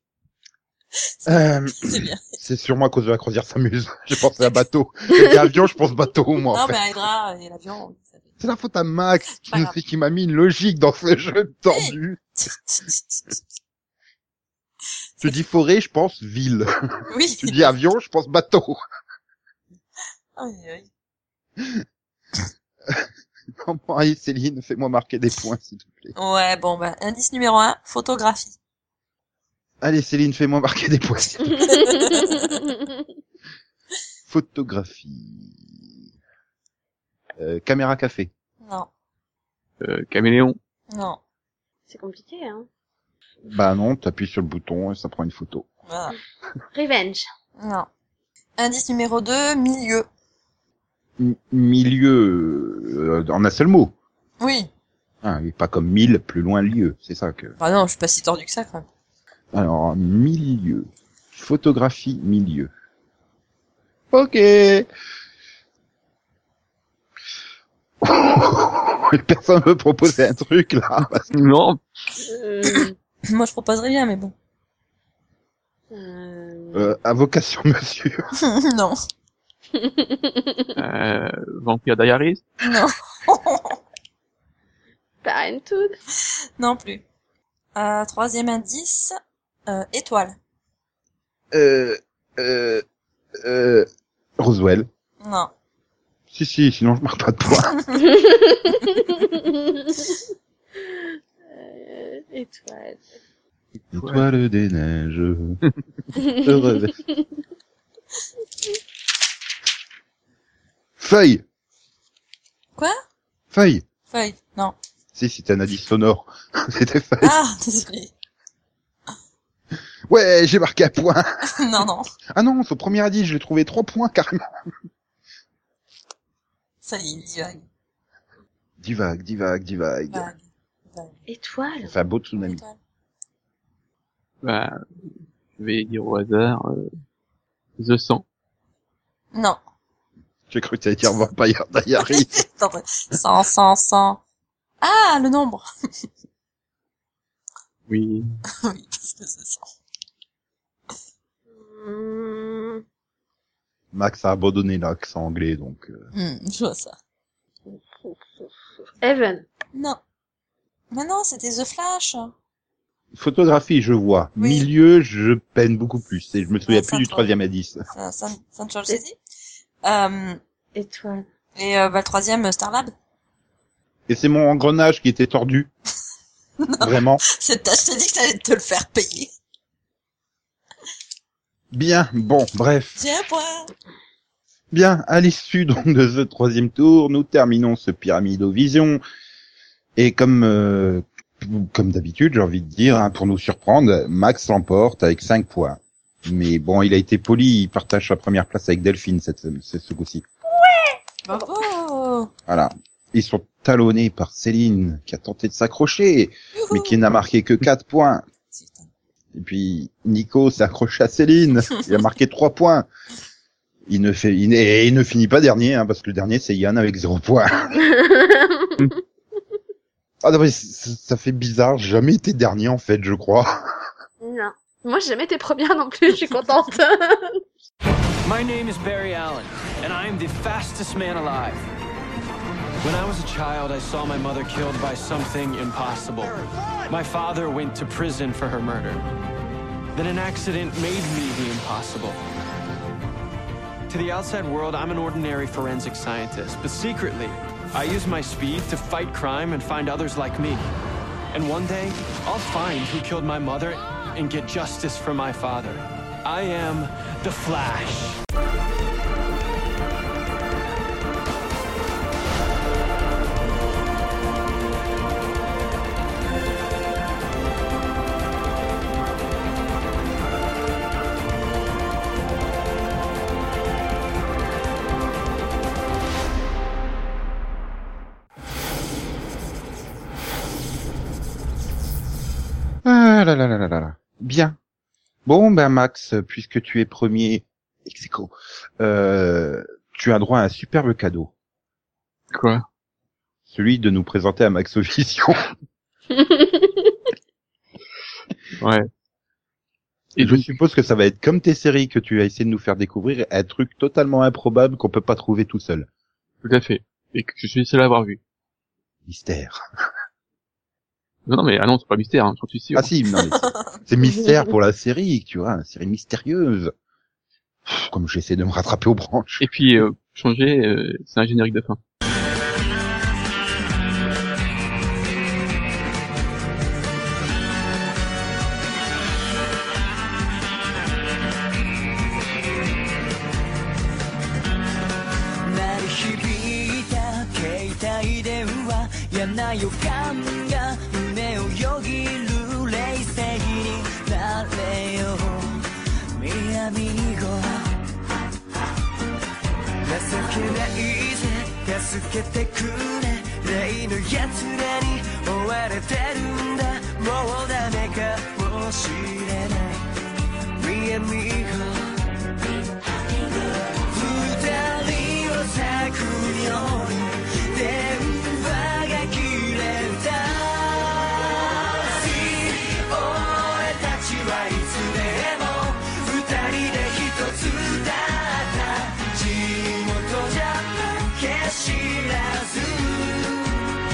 Euh, c'est bien. c'est sûrement à cause de la croisière s'amuse. J'ai pensé à bateau. Et à avion, je pense bateau, moi, non, en fait. mais à Hydra et l'avion. oui, ça C'est la faute à Max qui Ah, bah. Pas nous grave. fait qui m'a mis une logique dans ce jeu tordu. fait- Tu dis forêt, je pense ville. oui. Tu dis avion, je pense bateau. Aïe, aïe. Non, allez, Céline, fais-moi marquer des points, s'il te plaît. Ouais, bon, bah, indice numéro un, photographie. Allez, Céline, fais-moi marquer des points. s'il te plaît. Photographie. Euh, caméra café. Non, Euh, caméléon. non, C'est compliqué, hein. Bah non, t'appuies sur le bouton et ça prend une photo. voilà. Revenge. non. Indice numéro deux, milieu. M- milieu, euh, en un seul mot. Oui. Ah, et pas comme mille, plus loin lieu. C'est ça que. Bah non, je suis pas si tordu que ça, quand même. Alors, milieu. Photographie milieu. Ok. Et Personne veut proposer un truc là. parce que- Non, Euh, Moi, je proposerais bien, mais bon. euh, Euh, à vocation mesure. non. euh, Vampire Diaries. Non. Parenthood. non plus. Euh, troisième indice, euh, étoile. Euh, euh, euh, Roswell. Non. Si si, sinon je marque pas de points. Euh, étoile. Étoile des neiges. Heureux. Feuille. Quoi Feuille. Feuille. Non. Si, c'était un indice sonore. C'était feuille. Ah, désolé. Ouais, j'ai marqué un point. non, non. Ah non, son premier indice, je l'ai trouvé trois points carrément. Ça y est, il divague. Divague, divague, divague. Vague. Vague. Étoile. Enfin, beau tsunami. Étoile. Bah, je vais dire au hasard. euh, The 100. Non. J'ai cru que t'allais dire Vampire Diaries. Attendez. 100, 100, 100. Ah, le nombre. Oui. Oui, parce que c'est ça. Mmh, Max a abandonné l'accent anglais, donc... euh, Hmm, je vois ça. Heaven. Non. Mais non, c'était The Flash. Photographie, je vois. Oui. Milieu, je peine beaucoup plus. Et je me souviens Ouais, ça plus du va. troisième indice. Ça, ça, ça ne change saisi. Euh, Étoile. et euh, bah, le troisième, Starlab. Et c'est mon engrenage qui était tordu. Vraiment. C'est je t'ai dit que t'allais te le faire payer. Bien, bon, bref. J'ai un point. Bien, à l'issue donc de ce troisième tour, nous terminons ce pyramidovision. Et comme euh, comme d'habitude, j'ai envie de dire, hein, pour nous surprendre, Max l'emporte avec 5 points. Mais bon, il a été poli, il partage sa première place avec Delphine cette, ce ce coup-ci. Bravo. Voilà. Ils sont talonnés par Céline, qui a tenté de s'accrocher, mais Youhou. qui n'a marqué que 4 points. Putain. Et puis Nico s'accroche à Céline. Il a marqué trois points. Il ne fait, il, et il ne finit pas dernier, hein, parce que le dernier c'est Yann avec zéro point. ah non mais c- c- ça fait bizarre. J'ai Jamais été dernier en fait, je crois. non. Moi, j'ai jamais été première non plus, je suis contente. My name is Barry Allen, and I am the fastest man alive. When I was a child, I saw my mother killed by something impossible. My father went to prison for her murder. Then an accident made me the impossible. To the outside world, I'm an ordinary forensic scientist, but secretly, I use my speed to fight crime and find others like me. And one day, I'll find who killed my mother and get justice for my father. I am the Flash. Ah là là là là là là. Bien. Bon, ben Max, puisque tu es premier ex aequo, euh, tu as droit à un superbe cadeau, Quoi celui de nous présenter à Maxovision. Ouais. Et Et je donc, suppose que ça va être comme tes séries que tu as essayé de nous faire découvrir, un truc totalement improbable qu'on peut pas trouver tout seul. tout à fait. Et que je suis le seul à l'avoir vu. Mystère. Non, non, mais ah non, c'est pas mystère, hein, j'en suis sûr. Ah si, non, mais c'est- c'est mystère pour la série, tu vois, une série mystérieuse. Pff, Comme j'essaie de me rattraper aux branches. Et puis, euh, changer, euh, c'est un générique de fin. 鳴り響いた携帯電話嫌な予感が胸をよぎる冷静になれよミアミゴ情けないぜ助けてくれ例の奴らに追われてるんだもうダメかもしれないミアミゴ二人を裂くように電話が切れた俺たちはいつでも二人で一つだった地元じゃ負け知らず